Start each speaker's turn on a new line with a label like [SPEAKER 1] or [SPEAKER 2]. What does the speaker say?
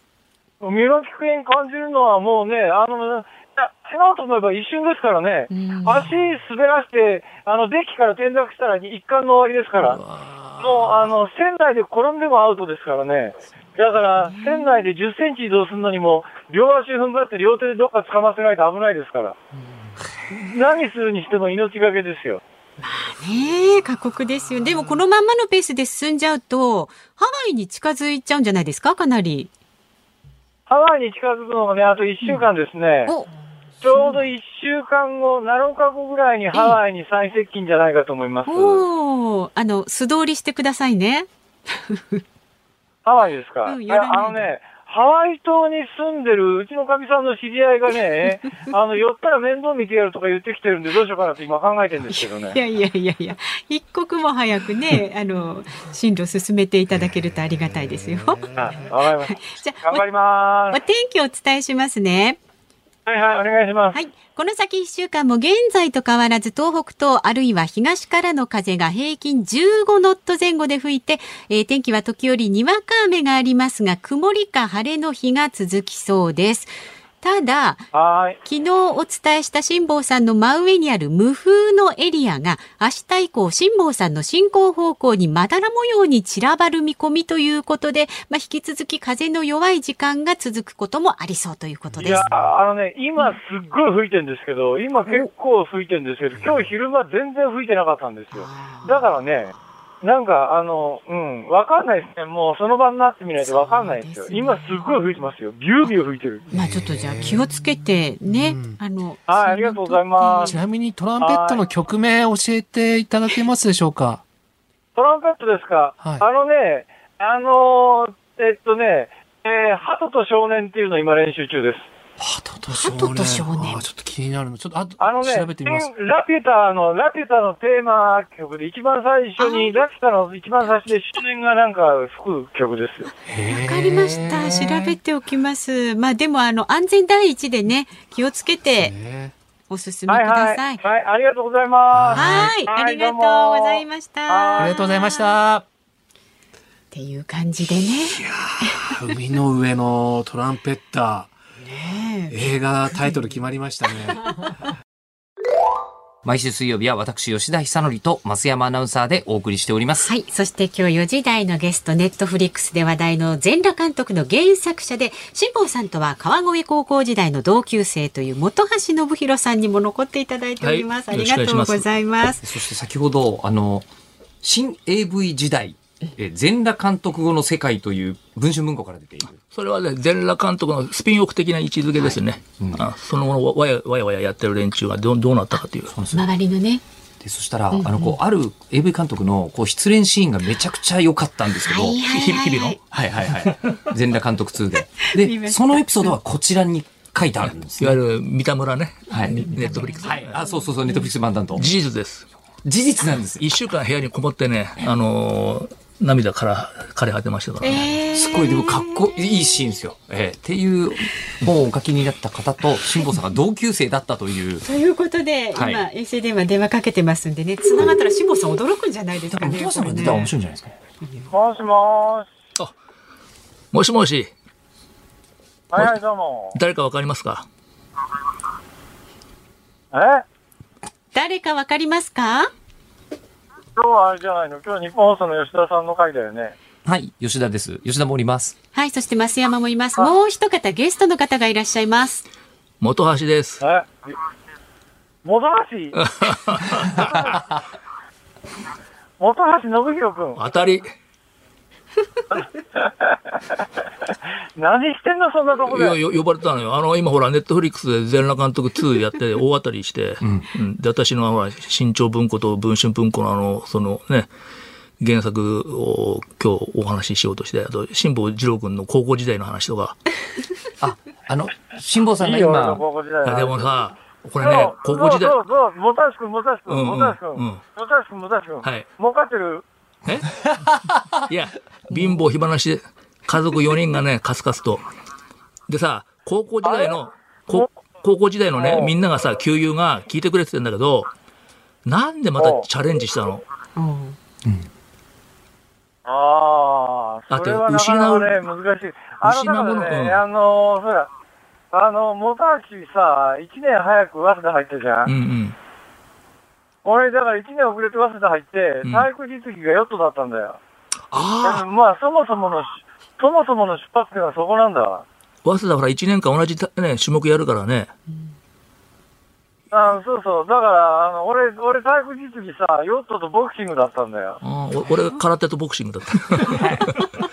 [SPEAKER 1] 身の危険感じるのはもうね、あの、いや死のうと思えば一瞬ですからね。
[SPEAKER 2] うん
[SPEAKER 1] 足滑らして、あの、デッキから転落したら一貫の終わりですから。もう、あの、船内で転んでもアウトですからね。だから、船内で10センチ移動するのにも、両足踏ん張って両手でどっか捕ませないと危ないですから。何するにしても命がけですよ。
[SPEAKER 2] ねえ過酷ですよ。でもこのまんまのペースで進んじゃうとハワイに近づいちゃうんじゃないですか？かなり。
[SPEAKER 1] ハワイに近づくのがね、あと1週間ですね。
[SPEAKER 2] お、
[SPEAKER 1] ちょうど1週間後、7日後ぐらいにハワイに最接近じゃないかと思います。
[SPEAKER 2] おーあの素通りしてくださいね。
[SPEAKER 1] ハワイですか、
[SPEAKER 2] うん
[SPEAKER 1] い
[SPEAKER 2] やら
[SPEAKER 1] や
[SPEAKER 2] ない
[SPEAKER 1] あのね、ハワイ島に住んでるうちのかみさんの知り合い がね、あの、寄ったら面倒見てやるとか言ってきてるんで、どうしようかなって今考えてるんですけど
[SPEAKER 2] い
[SPEAKER 1] ね。
[SPEAKER 2] やいやいやいや、一刻も早くね、あの、進路進めていただけるとありがたいですよ。
[SPEAKER 1] はいわかりまし
[SPEAKER 2] じ
[SPEAKER 1] た。
[SPEAKER 2] ゃ
[SPEAKER 1] 頑張
[SPEAKER 2] あ、
[SPEAKER 1] りま
[SPEAKER 2] お
[SPEAKER 1] ー
[SPEAKER 2] お
[SPEAKER 1] す。
[SPEAKER 2] 天気をお伝えしますね。
[SPEAKER 1] はいはい、お願いします。
[SPEAKER 2] はい。この先1週間も現在と変わらず東北とあるいは東からの風が平均15ノット前後で吹いて、えー天気は時折にわか雨がありますが、曇りか晴れの日が続きそうです。ただ、
[SPEAKER 1] はーい。
[SPEAKER 2] 昨日お伝えした辛坊さんの真上にある無風のエリアが明日以降辛坊さんの進行方向にまだら模様に散らばる見込みということで、まあ、引き続き風の弱い時間が続くこともありそうということ
[SPEAKER 1] い
[SPEAKER 2] です
[SPEAKER 1] や。あのね、今すっごい吹いてるんですけど、今結構吹いてるんですけど、今日昼間全然吹いてなかったんですよ。だからね、なんかあの、うん、わかんないですね。もうその場になってみないとわかんないですよ。
[SPEAKER 2] そうですね
[SPEAKER 1] 今すっごい吹いてますよ。ビュービュー吹いてる。
[SPEAKER 2] まあちょっとじゃあ気をつけてね、
[SPEAKER 3] うん
[SPEAKER 2] あの。
[SPEAKER 1] はいありがとうございま
[SPEAKER 3] ちなみにトランペットの曲名教えていただけますでしょうか
[SPEAKER 1] トランペットですか、
[SPEAKER 3] はい
[SPEAKER 1] あのね、あのーえっとね、えー、鳩と少年っていうのを今練習中です。
[SPEAKER 3] 鳩と
[SPEAKER 2] 少年鳩と少年
[SPEAKER 3] あーちょっと気になるの。ちょっとあと
[SPEAKER 1] あのね、
[SPEAKER 3] 調べてみます。
[SPEAKER 1] テンラピュタの、ラピュタのテーマ曲で、一番最初に、ラピュタの一番最初で少年がなんか吹く曲ですよ。
[SPEAKER 2] わかりました。調べておきます。まあでもあの安全第一でね、気をつけて
[SPEAKER 3] ね
[SPEAKER 2] お進めく
[SPEAKER 1] はい
[SPEAKER 2] だ
[SPEAKER 1] は
[SPEAKER 2] さい。
[SPEAKER 1] い。はい、ありがとうございます。
[SPEAKER 2] はい、
[SPEAKER 1] はい
[SPEAKER 2] ありがとうございました。
[SPEAKER 3] ありがとうございまし。た。
[SPEAKER 2] っていう感じでね。
[SPEAKER 3] 海の上のトランペッター。
[SPEAKER 2] ね
[SPEAKER 3] 映画タイトル決まりましたね。
[SPEAKER 4] 毎週水曜日は私、吉田久典と増山アナウンサーでお送りしております。
[SPEAKER 2] はい。そして今日4時台のゲスト、ネットフリックスで話題の全裸監督の原作者で、辛坊さんとは川越高校時代の同級生という本橋信弘さんにも残っていただいております。
[SPEAKER 4] はい
[SPEAKER 2] ありがとうございます。
[SPEAKER 4] そして先ほど、あの、新 AV 時代、え全裸監督後の世界という文春文庫から出ている。
[SPEAKER 5] それはね、全裸監督のスピンオフ的な位置づけですね。あその後のわやわやわややってる連中がどうどうなったかという。
[SPEAKER 2] 周りのね、
[SPEAKER 4] で、そしたら、あの、こう、ある AV 監督の、こう、失恋シーンがめちゃくちゃ良かったんですけど、
[SPEAKER 2] はいはいはいはい
[SPEAKER 4] 日々の。はいはいはい。全裸監督2で。で、そのエピソードはこちらに書いてあるんです
[SPEAKER 5] い
[SPEAKER 4] よ。
[SPEAKER 5] わゆる三田村ね。
[SPEAKER 4] はい。
[SPEAKER 5] ネットフリックス。
[SPEAKER 4] はい。あ、そうそうそう、ネットフリックス版担当。事
[SPEAKER 5] 事実です。
[SPEAKER 4] 実なんですよ。
[SPEAKER 5] 一週間部屋にこもってね、あのー涙から枯れ果てましたからね。
[SPEAKER 4] すごい、でもかっこいいシーンですよ。ええっていう本をお書きになった方と、辛坊さんが同級生だったという。
[SPEAKER 2] ということで、
[SPEAKER 4] はい
[SPEAKER 2] 今、衛星電話電話かけてますんでね、繋がったら辛坊さん驚くんじゃないです
[SPEAKER 4] 多
[SPEAKER 2] か
[SPEAKER 4] 分、お
[SPEAKER 2] ね。
[SPEAKER 4] 父さんが出
[SPEAKER 2] これ
[SPEAKER 4] たら
[SPEAKER 2] ね
[SPEAKER 4] 面白いんじゃないですかね。
[SPEAKER 1] もしもーし。
[SPEAKER 5] もしもし、
[SPEAKER 1] はいはい、どうも。
[SPEAKER 5] 誰かわかりますか
[SPEAKER 1] え今
[SPEAKER 2] 誰かわかりますか
[SPEAKER 1] 日はあれじゃないの今日日本放送の吉田さんの回だよね。
[SPEAKER 4] はい、吉田です。吉田もおります。
[SPEAKER 2] はい、そして増山もいます。もう一方、ゲストの方がいらっしゃいます。
[SPEAKER 5] 元橋です。
[SPEAKER 1] え元橋元橋信弘君。
[SPEAKER 5] 当たり。
[SPEAKER 1] 何してんのそんなとこ
[SPEAKER 5] いや、
[SPEAKER 1] で。
[SPEAKER 5] よ呼ばれたのよ。あの、今ほら、ネットフリックスで全裸監督2やって、 大当たりして、うんで、私の、ほら、新潮文庫と文春文庫のあの、そのね、原作を今日お話ししようとして、あと、辛坊二郎君の高校時代の話とか、
[SPEAKER 4] あ、あの、辛坊さん
[SPEAKER 1] い
[SPEAKER 4] が
[SPEAKER 1] いよ、俺
[SPEAKER 4] 今
[SPEAKER 1] の、高校時代
[SPEAKER 5] い
[SPEAKER 1] の
[SPEAKER 5] や
[SPEAKER 1] 話
[SPEAKER 5] でもさ、これね、
[SPEAKER 1] そう
[SPEAKER 5] 高校時代、
[SPEAKER 1] そうそうそう、もたしくん、もたしくん、
[SPEAKER 5] うんうん
[SPEAKER 1] もたしくん、
[SPEAKER 5] うん
[SPEAKER 1] もたしくん、もたしくん。
[SPEAKER 5] はい
[SPEAKER 1] 儲かってる。
[SPEAKER 5] えいや、貧乏火話で、家族4人がね、カスカスと。でさ、高校時代の、こ高校時代のね、みんながさ、給油が聞いてくれてたんだけど、なんでまたチャレンジしたの
[SPEAKER 2] うん
[SPEAKER 1] ああ、それはなかなかね、難しい。あの、
[SPEAKER 5] 失うもの
[SPEAKER 1] だからね、
[SPEAKER 5] うん
[SPEAKER 1] あのー、そうだ、あの、もたしさ、1年早く早稲田入ったじゃ
[SPEAKER 5] うん
[SPEAKER 1] ん。
[SPEAKER 5] うん。
[SPEAKER 1] 俺、だから1年遅れて早稲田入って、
[SPEAKER 5] うん
[SPEAKER 1] 体育実技がヨットだったんだよ。
[SPEAKER 5] ああ、
[SPEAKER 1] まあ、そもそものし、そもそもの出発点はそこなんだわ。
[SPEAKER 5] 早稲田ほら1年間同じたね、種目やるからね。
[SPEAKER 1] あーそうそう。だから、あの、俺、俺体育実技さ、ヨットとボクシングだったんだよ。
[SPEAKER 5] あーお俺、空手とボクシングだった。